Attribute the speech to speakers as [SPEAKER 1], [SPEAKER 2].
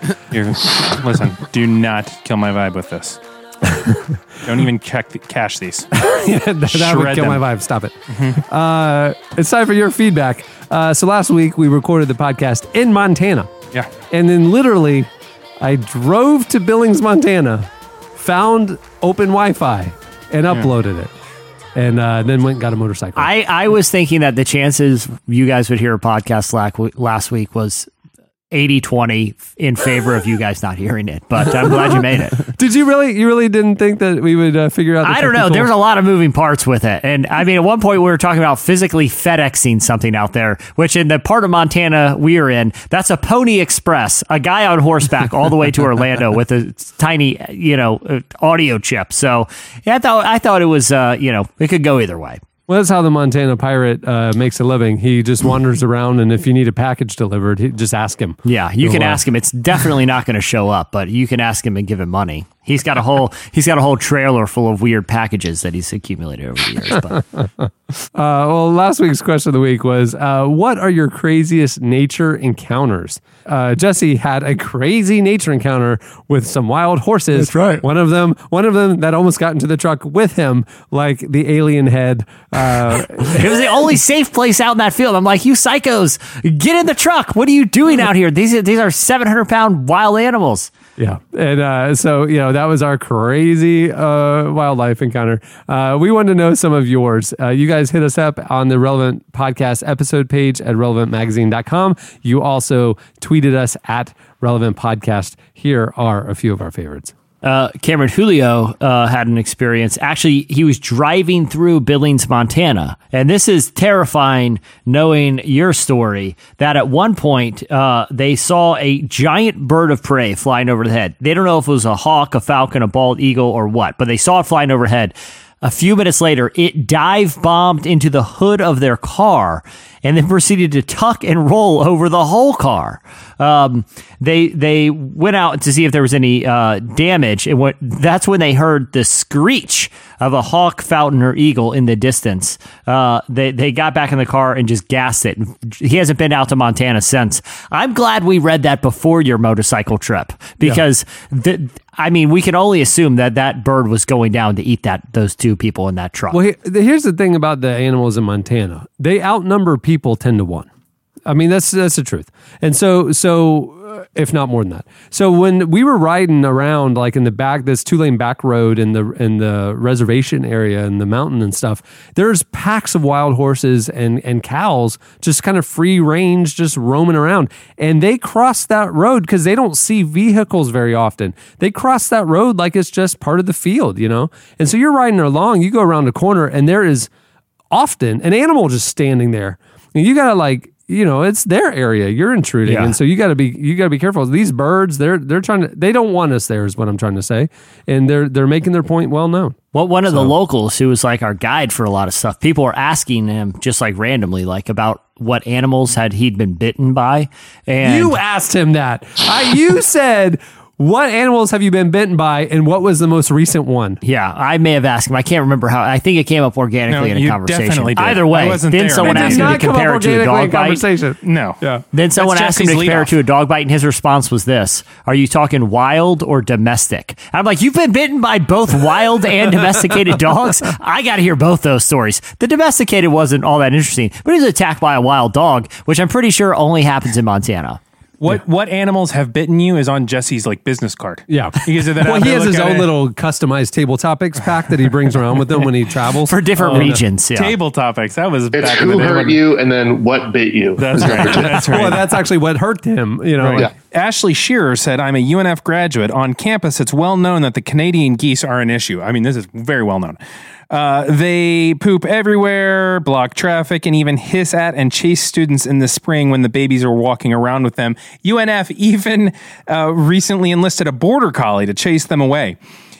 [SPEAKER 1] You're, listen, do not kill my vibe with this. Don't even check the, cash these.
[SPEAKER 2] yeah, that, that would kill
[SPEAKER 1] them.
[SPEAKER 2] my vibe. Stop it. Uh, it's time for your feedback. Uh, so last week we recorded the podcast in Montana.
[SPEAKER 1] Yeah.
[SPEAKER 2] And then literally, I drove to Billings, Montana, found open Wi-Fi, and uploaded it, and uh, then went and got a motorcycle.
[SPEAKER 3] I, I was thinking that the chances you guys would hear a podcast last week was 80 20 in favor of you guys not hearing it, but I'm glad you made it.
[SPEAKER 2] Did you really? You really didn't think that we would uh, figure out? The
[SPEAKER 3] I don't know. There was a lot of moving parts with it. And I mean, at one point, we were talking about physically FedExing something out there, which in the part of Montana we are in, that's a Pony Express, a guy on horseback all the way to Orlando with a tiny, you know, uh, audio chip. So yeah, I thought, I thought it was, uh, you know, it could go either way.
[SPEAKER 2] Well, that's how the Montana pirate uh, makes a living. He just wanders around, and if you need a package delivered, he, just ask him.
[SPEAKER 3] Yeah, you can
[SPEAKER 2] uh,
[SPEAKER 3] ask him. It's definitely not going to show up, but you can ask him and give him money. He's got a whole he's got a whole trailer full of weird packages that he's accumulated over the years. But
[SPEAKER 2] Uh, well, last week's question of the week was, uh, "What are your craziest nature encounters?" Uh, Jesse had a crazy nature encounter with some wild horses. That's right. One of them, one of them that almost got into the truck with him, like the alien head. Uh,
[SPEAKER 3] it was the only safe place out in that field. I'm like, you psychos, get in the truck. What are you doing out here? These these are 700 pound wild animals.
[SPEAKER 2] Yeah. And uh, so, you know, that was our crazy uh, wildlife encounter. Uh, we wanted to know some of yours. Uh, you guys hit us up on the Relevant Podcast episode page at relevantmagazine.com. You also tweeted us at Relevant Podcast. Here are a few of our favorites.
[SPEAKER 3] Uh, Cameron Julio uh, had an experience. Actually, he was driving through Billings, Montana. And this is terrifying knowing your story that at one point uh, they saw a giant bird of prey flying over the head. They don't know if it was a hawk, a falcon, a bald eagle, or what, but they saw it flying overhead. A few minutes later, it dive bombed into the hood of their car and then proceeded to tuck and roll over the whole car. Um, they they went out to see if there was any uh, damage, and what, that's when they heard the screech of a hawk, falcon, or eagle in the distance. Uh, they they got back in the car and just gassed it. He hasn't been out to Montana since. I'm glad we read that before your motorcycle trip because the, I mean we can only assume that that bird was going down to eat that those two people in that truck.
[SPEAKER 2] Well, here's the thing about the animals in Montana. They outnumber people 10 to 1. I mean, that's that's the truth. And so so uh, if not more than that. So when we were riding around like in the back this two-lane back road in the in the reservation area and the mountain and stuff, there's packs of wild horses and and cows just kind of free range just roaming around. And they cross that road cuz they don't see vehicles very often. They cross that road like it's just part of the field, you know? And so you're riding along, you go around a corner and there is often an animal just standing there. And you gotta like, you know, it's their area. You're intruding,
[SPEAKER 3] Yeah.
[SPEAKER 2] and so you gotta be you gotta be careful. These birds, they're they're trying to they don't want us there, is what I'm trying to say, and they're they're making their point well known.
[SPEAKER 3] Well, one of the locals who was like our guide for a lot of stuff, people were asking him just like randomly, like about what animals had he'd been bitten by. And
[SPEAKER 2] you asked him that. I, you said, "What animals have you been bitten by, and what was the most recent one?"
[SPEAKER 3] Yeah, I may have asked him. I can't remember how. I think it came up organically
[SPEAKER 1] No,
[SPEAKER 3] in a
[SPEAKER 1] you
[SPEAKER 3] conversation.
[SPEAKER 1] definitely did.
[SPEAKER 3] Either
[SPEAKER 1] I
[SPEAKER 3] way,
[SPEAKER 1] wasn't
[SPEAKER 3] then
[SPEAKER 1] there.
[SPEAKER 3] someone
[SPEAKER 1] It did
[SPEAKER 3] asked him to
[SPEAKER 2] not come up
[SPEAKER 3] compare it to a
[SPEAKER 2] organically in
[SPEAKER 3] dog bite.
[SPEAKER 2] conversation.
[SPEAKER 1] No.
[SPEAKER 2] Yeah.
[SPEAKER 3] Then someone
[SPEAKER 1] That's
[SPEAKER 3] asked him to
[SPEAKER 1] Jesse's
[SPEAKER 3] compare it to a dog bite, and his response was this: "Are you talking wild or domestic?" I'm like, "You've been bitten by both wild and domesticated dogs. I got to hear both those stories. The domesticated wasn't all that interesting, but he was attacked by a wild dog, which I'm pretty sure only happens in Montana."
[SPEAKER 1] What what animals have bitten you is on Jesse's like business card.
[SPEAKER 2] Yeah.
[SPEAKER 1] Because of that
[SPEAKER 2] well,
[SPEAKER 1] out
[SPEAKER 2] he
[SPEAKER 1] there,
[SPEAKER 2] has his
[SPEAKER 1] at
[SPEAKER 2] own
[SPEAKER 1] it.
[SPEAKER 2] little customized table topics pack that he brings around with him when he travels
[SPEAKER 3] for different
[SPEAKER 2] Oh,
[SPEAKER 3] regions. Yeah.
[SPEAKER 1] table topics. That was
[SPEAKER 4] It's
[SPEAKER 1] back in the
[SPEAKER 4] who
[SPEAKER 1] day
[SPEAKER 4] hurt
[SPEAKER 1] when-
[SPEAKER 4] you and then what bit you.
[SPEAKER 1] That's right. That's right.
[SPEAKER 2] Well, that's actually what hurt him. You know,
[SPEAKER 4] Yeah.
[SPEAKER 2] like-
[SPEAKER 1] Ashley Shearer said, I'm a UNF graduate. On campus, it's well known that the Canadian geese are an issue. I mean, this is very well known. Uh, they poop everywhere, block traffic, and even hiss at and chase students in the spring when the babies are walking around with them. UNF even uh, recently enlisted a border collie to chase them away.